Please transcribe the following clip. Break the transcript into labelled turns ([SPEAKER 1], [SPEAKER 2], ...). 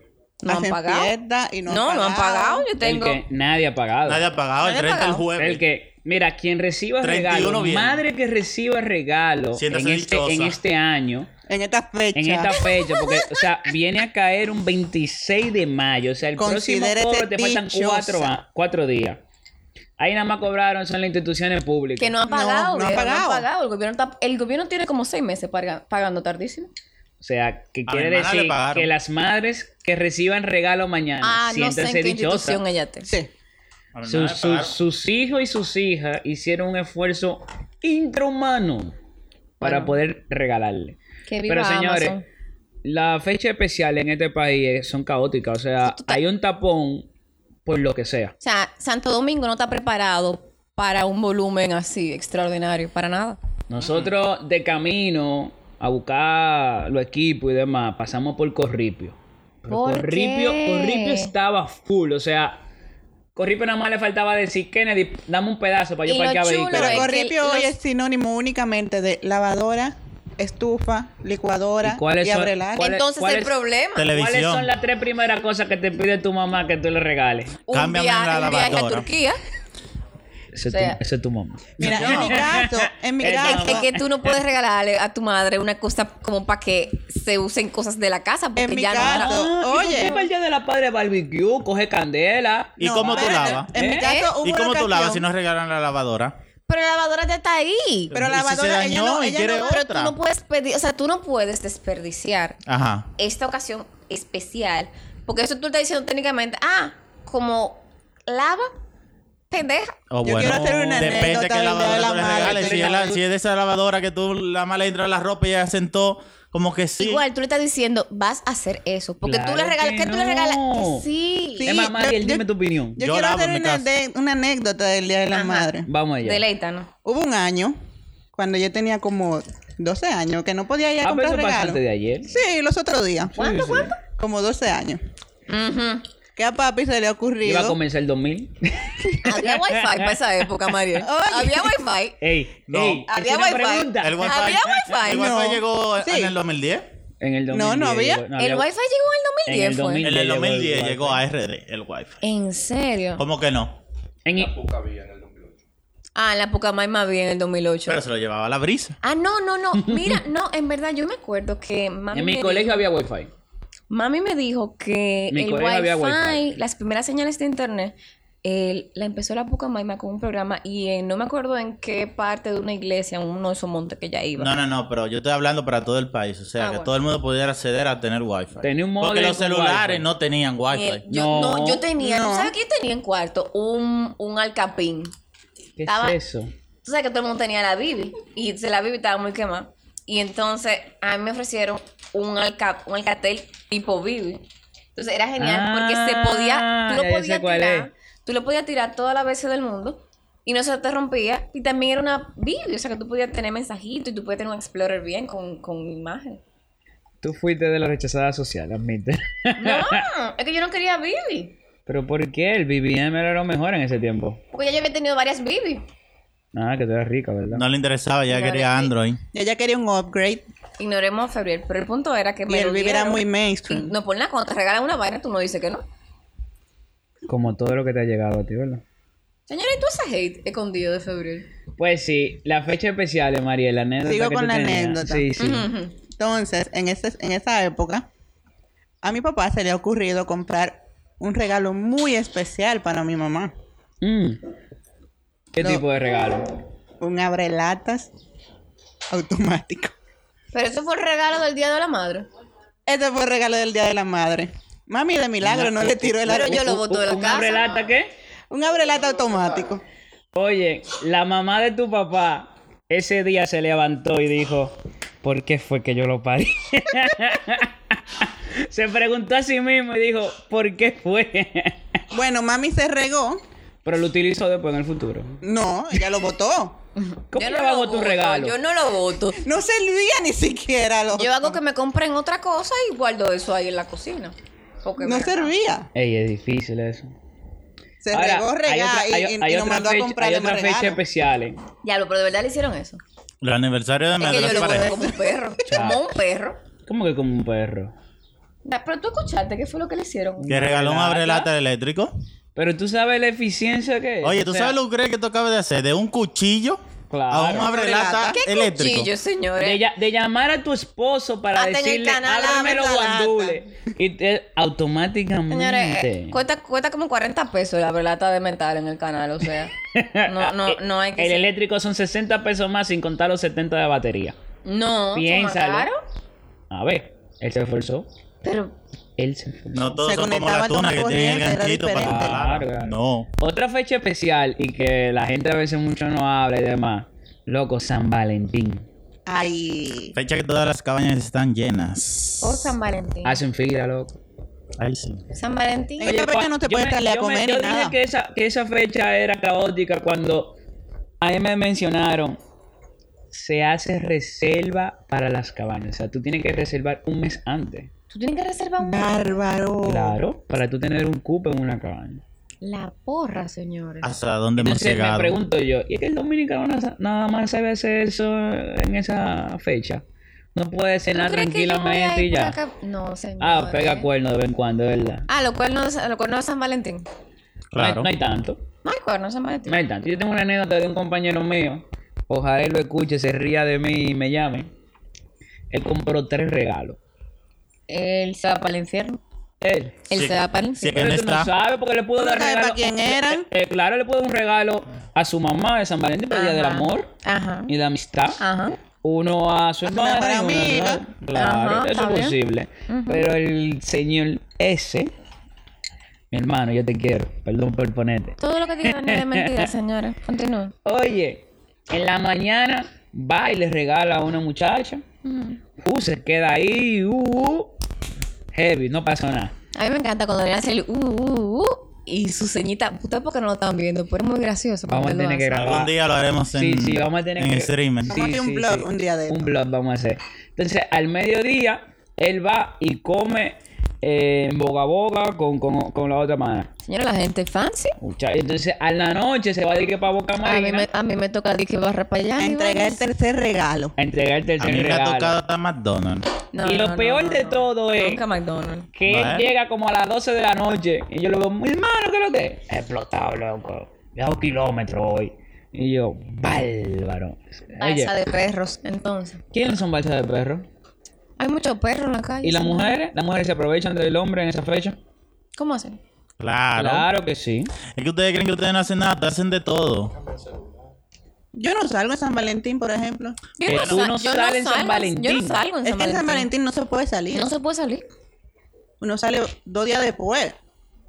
[SPEAKER 1] no han
[SPEAKER 2] hacen
[SPEAKER 1] pagado.
[SPEAKER 2] fiesta y no,
[SPEAKER 1] no, no han pagado. Yo
[SPEAKER 3] El
[SPEAKER 1] tengo.
[SPEAKER 3] que nadie ha pagado.
[SPEAKER 4] Nadie ha pagado, el
[SPEAKER 1] Nadie ha
[SPEAKER 4] 30 el
[SPEAKER 1] pagado.
[SPEAKER 4] jueves.
[SPEAKER 3] El que, mira, quien reciba
[SPEAKER 4] 31
[SPEAKER 3] regalo,
[SPEAKER 4] viene.
[SPEAKER 3] madre que reciba regalo en
[SPEAKER 4] Siéntase
[SPEAKER 3] este, en
[SPEAKER 4] dichosa.
[SPEAKER 3] este año,
[SPEAKER 2] En esta fecha.
[SPEAKER 3] en esta fecha, porque, o sea, viene a caer un 26 de mayo, o sea, el próximo
[SPEAKER 2] Considérese
[SPEAKER 1] este
[SPEAKER 3] cobro te faltan
[SPEAKER 2] dichosa.
[SPEAKER 3] cuatro, a- cuatro días. Ahí nada más cobraron, son las instituciones públicas.
[SPEAKER 1] Que no han
[SPEAKER 2] No,
[SPEAKER 1] pagado.
[SPEAKER 2] no han
[SPEAKER 1] viejo,
[SPEAKER 2] pagado.
[SPEAKER 1] El gobierno, está- el gobierno tiene como seis meses paga- pagando tardísimo.
[SPEAKER 3] O sea, que
[SPEAKER 4] A
[SPEAKER 3] quiere
[SPEAKER 4] mi hermana le
[SPEAKER 3] decir
[SPEAKER 4] pagaron.
[SPEAKER 3] que las madres que reciban regalo mañana,
[SPEAKER 1] Ah, no sé en
[SPEAKER 3] siéntanse
[SPEAKER 1] qué
[SPEAKER 3] dichosas.
[SPEAKER 1] institución ella está.
[SPEAKER 2] Sí.
[SPEAKER 4] A mí
[SPEAKER 3] Su-
[SPEAKER 4] nadie
[SPEAKER 3] su-
[SPEAKER 4] pagaron.
[SPEAKER 3] sus hijos y sus hijas hicieron un esfuerzo intrahumano para
[SPEAKER 1] Bueno.
[SPEAKER 3] poder regalarle.
[SPEAKER 1] Que viva
[SPEAKER 3] Pero señores,
[SPEAKER 1] Amazon.
[SPEAKER 3] las fechas especiales en este país eh, son caóticas. O sea, hay un tapón por lo que sea.
[SPEAKER 1] O sea, Santo Domingo no está preparado para un volumen así extraordinario, para nada.
[SPEAKER 3] Nosotros de camino a buscar los equipos y demás, pasamos por Corripio. Pero
[SPEAKER 1] ¿Por
[SPEAKER 3] Corripio,
[SPEAKER 1] qué?
[SPEAKER 3] Corripio estaba full. O sea, Corripio nada más le faltaba decir, Kennedy, dame un pedazo para yo
[SPEAKER 1] Y lo
[SPEAKER 3] parquear
[SPEAKER 1] chulo
[SPEAKER 3] vehículo.
[SPEAKER 2] Pero
[SPEAKER 1] es que
[SPEAKER 2] Corripio
[SPEAKER 1] los-
[SPEAKER 2] hoy es sinónimo únicamente de lavadora, estufa, licuadora
[SPEAKER 3] ¿Y cuáles
[SPEAKER 2] y
[SPEAKER 3] son-
[SPEAKER 2] abrelaje.
[SPEAKER 3] ¿Cuál es-
[SPEAKER 1] Entonces
[SPEAKER 3] cuál
[SPEAKER 1] el
[SPEAKER 3] es-
[SPEAKER 1] problema.
[SPEAKER 3] ¿Cuáles
[SPEAKER 4] Televisión.
[SPEAKER 3] son las tres primeras cosas que te pide tu mamá que tú le regales?
[SPEAKER 1] Un,
[SPEAKER 4] Cámbiame
[SPEAKER 1] via-
[SPEAKER 4] la
[SPEAKER 1] un viaje a
[SPEAKER 4] lavadora.
[SPEAKER 1] Turquía.
[SPEAKER 3] Eso,
[SPEAKER 1] O sea-
[SPEAKER 3] es, tu, eso es tu mamá.
[SPEAKER 2] Mira, en mi caso, en mi
[SPEAKER 3] Es
[SPEAKER 2] caso,
[SPEAKER 1] Es que tú no puedes regalarle a tu madre una cosa como para que se usen cosas de la casa, porque
[SPEAKER 2] En mi
[SPEAKER 1] ya no.
[SPEAKER 2] caso- Ah, ¿y por qué va
[SPEAKER 3] el día de la padre barbecue, coge candela.
[SPEAKER 4] ¿Y cómo tú
[SPEAKER 2] espérate,
[SPEAKER 4] lavas?
[SPEAKER 2] En mi
[SPEAKER 3] ¿Eh?
[SPEAKER 2] caso hubo
[SPEAKER 4] ¿Y cómo
[SPEAKER 2] una
[SPEAKER 4] tú lavas
[SPEAKER 2] ocasión-
[SPEAKER 4] si no regalan la lavadora?
[SPEAKER 1] Pero la lavadora ya está ahí.
[SPEAKER 2] Pero
[SPEAKER 4] ¿Y
[SPEAKER 2] la
[SPEAKER 4] si se
[SPEAKER 2] lavadora, ella
[SPEAKER 4] dañó
[SPEAKER 2] no,
[SPEAKER 4] y
[SPEAKER 2] ella
[SPEAKER 4] quiere
[SPEAKER 2] no-
[SPEAKER 1] Pero
[SPEAKER 4] otra?
[SPEAKER 1] tú no puedes pedir, o sea, tú no puedes desperdiciar
[SPEAKER 4] Ajá.
[SPEAKER 1] esta ocasión especial, porque eso tú estás diciendo técnicamente, ah, como lava, pendeja.
[SPEAKER 4] O
[SPEAKER 2] Yo
[SPEAKER 4] Oh, bueno,
[SPEAKER 2] quiero hacer una
[SPEAKER 4] depende de
[SPEAKER 2] anécdota
[SPEAKER 4] qué
[SPEAKER 2] del Día de
[SPEAKER 4] lavadora
[SPEAKER 2] la
[SPEAKER 4] tú le
[SPEAKER 2] Madre.
[SPEAKER 4] regales. Si, es la- si es de esa lavadora que tú la mala entra la ropa y ella sentó, como que sí.
[SPEAKER 1] Igual tú le estás diciendo, vas a hacer eso, porque tú
[SPEAKER 3] Claro
[SPEAKER 1] le regalas,
[SPEAKER 3] que
[SPEAKER 1] que, tú le
[SPEAKER 3] no.
[SPEAKER 1] regalas, Que sí.
[SPEAKER 2] Sí,
[SPEAKER 3] es más, Mariel,
[SPEAKER 2] yo-
[SPEAKER 3] dime tu opinión.
[SPEAKER 2] Yo
[SPEAKER 4] Yo
[SPEAKER 2] quiero
[SPEAKER 4] lavo
[SPEAKER 2] hacer
[SPEAKER 4] en mi
[SPEAKER 2] una,
[SPEAKER 4] casa.
[SPEAKER 2] de- una anécdota del Día de la
[SPEAKER 1] Ajá.
[SPEAKER 2] Madre.
[SPEAKER 3] Vamos allá.
[SPEAKER 1] Deleítanos.
[SPEAKER 2] Hubo un año, cuando yo tenía como 12 años, que no podía ir a
[SPEAKER 3] Ah, pero
[SPEAKER 2] comprar
[SPEAKER 3] eso pasa antes de
[SPEAKER 2] regalos.
[SPEAKER 3] ayer.
[SPEAKER 2] Sí, los otros días.
[SPEAKER 3] ¿Cuánto, cuánto?
[SPEAKER 2] Como 12 años.
[SPEAKER 1] Ujú.
[SPEAKER 2] Que a papi se le ha ocurrido.
[SPEAKER 3] Iba a comenzar el 2000.
[SPEAKER 1] Había wifi para esa época, María.
[SPEAKER 2] Oye.
[SPEAKER 1] Había wifi.
[SPEAKER 3] Ey,
[SPEAKER 4] No.
[SPEAKER 3] ey, es
[SPEAKER 1] Había
[SPEAKER 3] una
[SPEAKER 1] wifi.
[SPEAKER 3] pregunta.
[SPEAKER 4] El wifi,
[SPEAKER 1] Había wifi.
[SPEAKER 4] El wifi
[SPEAKER 2] No.
[SPEAKER 4] llegó
[SPEAKER 2] Sí.
[SPEAKER 4] en el 2010.
[SPEAKER 3] En el 2010.
[SPEAKER 2] No, no había.
[SPEAKER 3] llegó-
[SPEAKER 1] el wifi llegó en
[SPEAKER 3] En
[SPEAKER 1] el 2010,
[SPEAKER 3] el
[SPEAKER 1] fue.
[SPEAKER 3] 2000.
[SPEAKER 4] En el
[SPEAKER 3] llegó el
[SPEAKER 4] 2010
[SPEAKER 3] wifi.
[SPEAKER 4] llegó a RD, el wifi.
[SPEAKER 1] ¿En serio?
[SPEAKER 4] ¿Cómo que no?
[SPEAKER 3] En el-
[SPEAKER 1] Ah, en la Pucamay más bien en el 2008.
[SPEAKER 4] Pero se lo llevaba la brisa.
[SPEAKER 1] Ah, no, no, no. Mira, no, en verdad yo me acuerdo que mami,
[SPEAKER 3] en
[SPEAKER 1] me,
[SPEAKER 3] mi
[SPEAKER 1] dijo-
[SPEAKER 3] colegio había wifi.
[SPEAKER 1] mami me dijo que
[SPEAKER 3] Mi
[SPEAKER 1] el
[SPEAKER 3] colegio había
[SPEAKER 1] wifi,
[SPEAKER 3] wifi.
[SPEAKER 1] las primeras señales de internet, el- la empezó la Pucamaima con un programa y eh, no me acuerdo en qué parte de una iglesia, uno de esos montes que ya iba.
[SPEAKER 4] No, no, no, pero yo estoy hablando para todo el país. O sea,
[SPEAKER 1] Ah,
[SPEAKER 4] que
[SPEAKER 1] bueno.
[SPEAKER 4] todo el mundo pudiera acceder a tener wifi.
[SPEAKER 3] Tenía un
[SPEAKER 4] Porque
[SPEAKER 3] modem
[SPEAKER 4] los
[SPEAKER 3] con
[SPEAKER 4] celulares
[SPEAKER 3] wifi.
[SPEAKER 4] no tenían wifi.
[SPEAKER 1] Eh, yo, no.
[SPEAKER 3] No.
[SPEAKER 1] yo tenía,
[SPEAKER 2] No.
[SPEAKER 1] ¿tú sabes qué yo tenía en cuarto? Un, un alcapín.
[SPEAKER 3] ¿Qué
[SPEAKER 1] Estaba-
[SPEAKER 3] es eso?
[SPEAKER 1] Tú sabes que todo el mundo tenía la Bibi. Y entonces la Bibi estaba muy quemada. Y entonces a mí me ofrecieron un, alca- un alcatel tipo Bibi. Entonces era genial porque se podía. Tú
[SPEAKER 3] Ah,
[SPEAKER 1] lo
[SPEAKER 3] ya yo sé
[SPEAKER 1] podías
[SPEAKER 3] cuál
[SPEAKER 1] tirar.
[SPEAKER 3] es.
[SPEAKER 1] Tú lo podías tirar todas las veces del mundo. Y no se te rompía. Y también era una Bibi. O sea que tú podías tener mensajitos y tú podías tener un Explorer bien con, con imagen.
[SPEAKER 3] Tú fuiste de la rechazada social, admite.
[SPEAKER 1] No, es que yo no quería Bibi.
[SPEAKER 3] Pero ¿por qué? El BBM era lo mejor en ese tiempo.
[SPEAKER 1] Porque ya yo había tenido varias Bibi.
[SPEAKER 3] Nada, que tú eras rica, ¿verdad?
[SPEAKER 4] No le interesaba, ya
[SPEAKER 1] Claro,
[SPEAKER 4] quería
[SPEAKER 1] sí.
[SPEAKER 4] Android.
[SPEAKER 2] Y ella quería un upgrade.
[SPEAKER 1] Ignoremos a Febrero. Pero el punto era que
[SPEAKER 2] Y
[SPEAKER 1] me
[SPEAKER 2] el
[SPEAKER 1] lo
[SPEAKER 2] vivir era
[SPEAKER 1] dieron.
[SPEAKER 2] muy
[SPEAKER 1] Y
[SPEAKER 2] mainstream.
[SPEAKER 1] No, por nada, cuando te regalan una vaina, tú no dices que no.
[SPEAKER 3] Como todo lo que te ha llegado a ti, ¿verdad?
[SPEAKER 1] Señores, ¿y tú haces hate escondido de febrero?
[SPEAKER 3] Pues sí, la fecha especial es Mariela. Anécdota
[SPEAKER 2] Sigo
[SPEAKER 3] que
[SPEAKER 2] con
[SPEAKER 3] tú
[SPEAKER 2] la
[SPEAKER 3] tenías.
[SPEAKER 2] anécdota.
[SPEAKER 3] Sí, sí.
[SPEAKER 1] Mm.
[SPEAKER 2] Entonces, en, ese, en esa época, a mi papá se le ha ocurrido comprar un regalo muy especial para mi mamá.
[SPEAKER 3] Mm. ¿Qué
[SPEAKER 2] No.
[SPEAKER 3] tipo de regalo?
[SPEAKER 2] Un abrelatas automático.
[SPEAKER 1] Pero eso fue el regalo del Día de la Madre.
[SPEAKER 2] Este fue el regalo del Día de la Madre. Mami, de milagro, no le tiró el
[SPEAKER 1] Pero
[SPEAKER 2] arco.
[SPEAKER 1] yo lo boto de la
[SPEAKER 3] ¿Un
[SPEAKER 1] casa.
[SPEAKER 3] abrelata qué?
[SPEAKER 2] Un abrelata automático.
[SPEAKER 3] Oye, la mamá de tu papá ese día se levantó y dijo, ¿por qué fue que yo lo parí? se preguntó a sí mismo y dijo, ¿por qué fue?
[SPEAKER 2] Bueno, mami se regó.
[SPEAKER 3] Pero lo utilizó después en el futuro.
[SPEAKER 2] No, ella lo votó.
[SPEAKER 3] ¿Cómo
[SPEAKER 1] Yo
[SPEAKER 3] yo
[SPEAKER 1] no lo
[SPEAKER 3] hago tu
[SPEAKER 1] voto,
[SPEAKER 3] regalo?
[SPEAKER 1] Yo no lo voto.
[SPEAKER 2] No servía ni siquiera. Lo...
[SPEAKER 1] Yo hago que me compren otra cosa y guardo eso ahí en la cocina. Porque
[SPEAKER 2] No
[SPEAKER 1] me-
[SPEAKER 2] servía.
[SPEAKER 3] Ey, es difícil eso.
[SPEAKER 2] Se
[SPEAKER 3] Ahora,
[SPEAKER 2] regó,
[SPEAKER 3] hay
[SPEAKER 2] regá
[SPEAKER 3] otra-
[SPEAKER 2] y,
[SPEAKER 3] hay-
[SPEAKER 2] y- y
[SPEAKER 3] hay
[SPEAKER 2] nos
[SPEAKER 3] otra
[SPEAKER 2] mandó a
[SPEAKER 3] fecha- ¿eh?
[SPEAKER 2] comprarle
[SPEAKER 3] Hay
[SPEAKER 2] más
[SPEAKER 3] otras fechas
[SPEAKER 2] regalos.
[SPEAKER 3] especiales.
[SPEAKER 1] Diablo, pero de verdad le hicieron eso.
[SPEAKER 4] El aniversario de mi
[SPEAKER 1] Es que yo lo
[SPEAKER 4] pareja.
[SPEAKER 1] veo como un perro.
[SPEAKER 3] Chao.
[SPEAKER 1] como un perro.
[SPEAKER 3] ¿Cómo que como un perro?
[SPEAKER 1] Da- Pero tú escuchaste qué fue lo que le hicieron.
[SPEAKER 4] ¿Te regaló un
[SPEAKER 3] Relata.
[SPEAKER 4] abrelata eléctrico?
[SPEAKER 3] Pero tú sabes la eficiencia que es.
[SPEAKER 4] Oye,
[SPEAKER 3] o
[SPEAKER 4] ¿tú
[SPEAKER 3] sea,
[SPEAKER 4] sabes lo que crees que tú acabas de hacer? De un cuchillo
[SPEAKER 3] Claro.
[SPEAKER 4] a un abrelata
[SPEAKER 1] ¿Qué
[SPEAKER 4] eléctrico.
[SPEAKER 1] cuchillo, señores?
[SPEAKER 3] De, ya- de llamar a tu esposo para
[SPEAKER 1] Hasta en el
[SPEAKER 3] decirle,
[SPEAKER 1] canal
[SPEAKER 3] ábreme
[SPEAKER 1] abre
[SPEAKER 3] los
[SPEAKER 1] la lata".
[SPEAKER 3] guandules. Y te- automáticamente.
[SPEAKER 1] Señores, eh, cuesta, cuesta como 40 pesos la velata de metal en el canal, o sea. No, no, no hay que.
[SPEAKER 3] Eh, El
[SPEAKER 1] ser-
[SPEAKER 3] eléctrico son 60 pesos más sin contar los 70 de batería.
[SPEAKER 1] No, son más
[SPEAKER 3] Piénsalo.
[SPEAKER 1] caro.
[SPEAKER 3] A ver, él se esforzó.
[SPEAKER 1] Pero
[SPEAKER 3] Él se esforzó.
[SPEAKER 4] No todos
[SPEAKER 2] Se
[SPEAKER 4] son como la
[SPEAKER 2] conectaban con
[SPEAKER 4] tuna
[SPEAKER 2] una
[SPEAKER 4] que tiene el
[SPEAKER 2] corriente, era
[SPEAKER 4] ganchito para
[SPEAKER 2] diferente.
[SPEAKER 4] jalar.
[SPEAKER 3] Claro, claro.
[SPEAKER 4] No.
[SPEAKER 3] Otra fecha especial y que la gente a veces mucho no habla y demás. Loco, San Valentín.
[SPEAKER 2] Ay.
[SPEAKER 4] Fecha que todas las cabañas están llenas.
[SPEAKER 1] por oh, San Valentín.
[SPEAKER 3] Hacen fila, loco.
[SPEAKER 4] Ahí sí.
[SPEAKER 1] San Valentín.
[SPEAKER 2] En esta fecha no te
[SPEAKER 3] Yo
[SPEAKER 2] puedes
[SPEAKER 3] me-
[SPEAKER 2] traerle a
[SPEAKER 3] yo me-
[SPEAKER 2] comer
[SPEAKER 3] yo
[SPEAKER 2] ni
[SPEAKER 3] dije
[SPEAKER 2] nada.
[SPEAKER 3] que esa, que esa fecha era caótica cuando a mí me mencionaron se hace reserva para las cabañas. O sea, tú tienes que reservar un mes antes.
[SPEAKER 1] Tú tienes que reservar un.
[SPEAKER 2] Bárbaro.
[SPEAKER 3] Claro, para tú tener un cupo en una cabaña.
[SPEAKER 1] La porra, señores.
[SPEAKER 3] Ah,
[SPEAKER 4] ¿Hasta dónde hemos
[SPEAKER 3] Entonces me
[SPEAKER 4] llegado?
[SPEAKER 3] pregunto yo, ¿y es que el dominicano na- nada más sabe hacer eso en esa fecha? No puede
[SPEAKER 1] ¿Tú
[SPEAKER 3] cenar
[SPEAKER 1] crees que yo voy a ir
[SPEAKER 3] tranquilamente y
[SPEAKER 1] por
[SPEAKER 3] ya.
[SPEAKER 1] acá? No, señor.
[SPEAKER 3] Ah, pega cuerno de vez en cuando, ¿verdad?
[SPEAKER 1] Ah, los cuernos, los cuernos de San Valentín.
[SPEAKER 3] No hay-
[SPEAKER 4] Claro.
[SPEAKER 3] no hay tanto.
[SPEAKER 1] No hay cuernos de San Valentín.
[SPEAKER 3] No hay tanto. Yo tengo una anécdota de un compañero mío. Ojalá él lo escuche, se ría de mí y me llame. Él compró tres regalos.
[SPEAKER 1] Él se va para el infierno.
[SPEAKER 3] Él.
[SPEAKER 1] Él
[SPEAKER 4] Sí.
[SPEAKER 1] se va para el
[SPEAKER 4] Sí,
[SPEAKER 1] infierno.
[SPEAKER 4] que
[SPEAKER 3] Pero
[SPEAKER 4] no
[SPEAKER 3] tú no
[SPEAKER 4] está.
[SPEAKER 3] sabes porque le pudo
[SPEAKER 2] ¿Tú no
[SPEAKER 3] dar
[SPEAKER 2] sabes
[SPEAKER 3] regalo.
[SPEAKER 2] para quién eran?
[SPEAKER 3] Eh, eh, claro, le pudo dar un regalo a su mamá de San Valentín, para el día del
[SPEAKER 1] Ajá. Ah.
[SPEAKER 3] amor
[SPEAKER 1] Ajá.
[SPEAKER 3] y de amistad.
[SPEAKER 1] Ajá.
[SPEAKER 3] Uno a su
[SPEAKER 2] A tu mejor
[SPEAKER 3] hermana. y uno a
[SPEAKER 2] amiga.
[SPEAKER 3] la- Claro,
[SPEAKER 1] Ajá,
[SPEAKER 3] eso
[SPEAKER 1] está
[SPEAKER 3] es
[SPEAKER 1] bien.
[SPEAKER 3] posible. Pero el señor ese, mi hermano, yo te quiero. Perdón por ponerte.
[SPEAKER 1] Todo lo que digan es de mentira, señores. Continúa.
[SPEAKER 3] Oye, en la mañana va y le regala a una muchacha. Uh, se queda ahí, uh, uh. heavy, no pasó nada.
[SPEAKER 1] A mí me encanta cuando le hacen el uh, uh, uh, y su ceñita. Ustedes porque no lo están viendo, pero es muy gracioso.
[SPEAKER 3] Vamos a
[SPEAKER 1] cuando lo
[SPEAKER 3] tener que
[SPEAKER 1] hacen.
[SPEAKER 3] grabar.
[SPEAKER 4] Algún día lo haremos en,
[SPEAKER 3] sí, sí, vamos a tener
[SPEAKER 4] en
[SPEAKER 3] que-
[SPEAKER 4] streaming.
[SPEAKER 3] Sí,
[SPEAKER 2] Vamos a hacer un
[SPEAKER 3] sí,
[SPEAKER 2] blog
[SPEAKER 3] sí.
[SPEAKER 2] un día de
[SPEAKER 3] Un
[SPEAKER 2] esto.
[SPEAKER 3] blog vamos a hacer. Entonces, al mediodía, él va y come eh, en boga a boga con, con- con la otra mano.
[SPEAKER 1] Señora, la gente es fancy.
[SPEAKER 3] Entonces, a la noche se va a este- ir que para boca
[SPEAKER 1] A mí,
[SPEAKER 3] marina
[SPEAKER 1] me, a mí me toca decir que barra para allá.
[SPEAKER 2] A
[SPEAKER 1] y
[SPEAKER 2] entregar el
[SPEAKER 1] vamos.
[SPEAKER 2] tercer regalo.
[SPEAKER 3] a entregarte el
[SPEAKER 4] A mí me ha
[SPEAKER 3] regalo.
[SPEAKER 4] tocado hasta McDonald's.
[SPEAKER 1] No,
[SPEAKER 3] Y lo
[SPEAKER 1] no, no,
[SPEAKER 3] peor
[SPEAKER 1] no,
[SPEAKER 3] de
[SPEAKER 1] no.
[SPEAKER 3] todo es-
[SPEAKER 1] Nunca McDonald's.
[SPEAKER 3] Que
[SPEAKER 4] Bueno.
[SPEAKER 3] él llega como a las 12 de la noche y yo le digo, mi hermano, ¿qué es lo que es? Explotado, loco. Yo hago kilómetros hoy. Y yo, bárbaro. Oye,
[SPEAKER 1] Balsa de perros, entonces.
[SPEAKER 3] ¿quiénes son balsas de perro?
[SPEAKER 1] Hay muchos perros en la calle.
[SPEAKER 3] ¿Y las
[SPEAKER 1] señor.
[SPEAKER 3] mujeres? ¿Las mujeres se aprovechan del hombre en esa fecha?
[SPEAKER 1] ¿Cómo hacen?
[SPEAKER 4] Claro.
[SPEAKER 3] Claro que sí.
[SPEAKER 4] Es que ustedes creen que ustedes no hacen nada, te hacen de todo.
[SPEAKER 2] Yo no salgo en San Valentín, por ejemplo.
[SPEAKER 1] Yo
[SPEAKER 3] Que eh, tú
[SPEAKER 1] sa-
[SPEAKER 3] no
[SPEAKER 1] yo
[SPEAKER 3] sales en San
[SPEAKER 1] salgo- Yo
[SPEAKER 3] Valentín.
[SPEAKER 1] no salgo en
[SPEAKER 2] Es
[SPEAKER 1] San
[SPEAKER 2] que en
[SPEAKER 1] Valentín.
[SPEAKER 2] San Valentín no se puede salir.
[SPEAKER 1] No se puede salir.
[SPEAKER 2] Uno sale dos días después.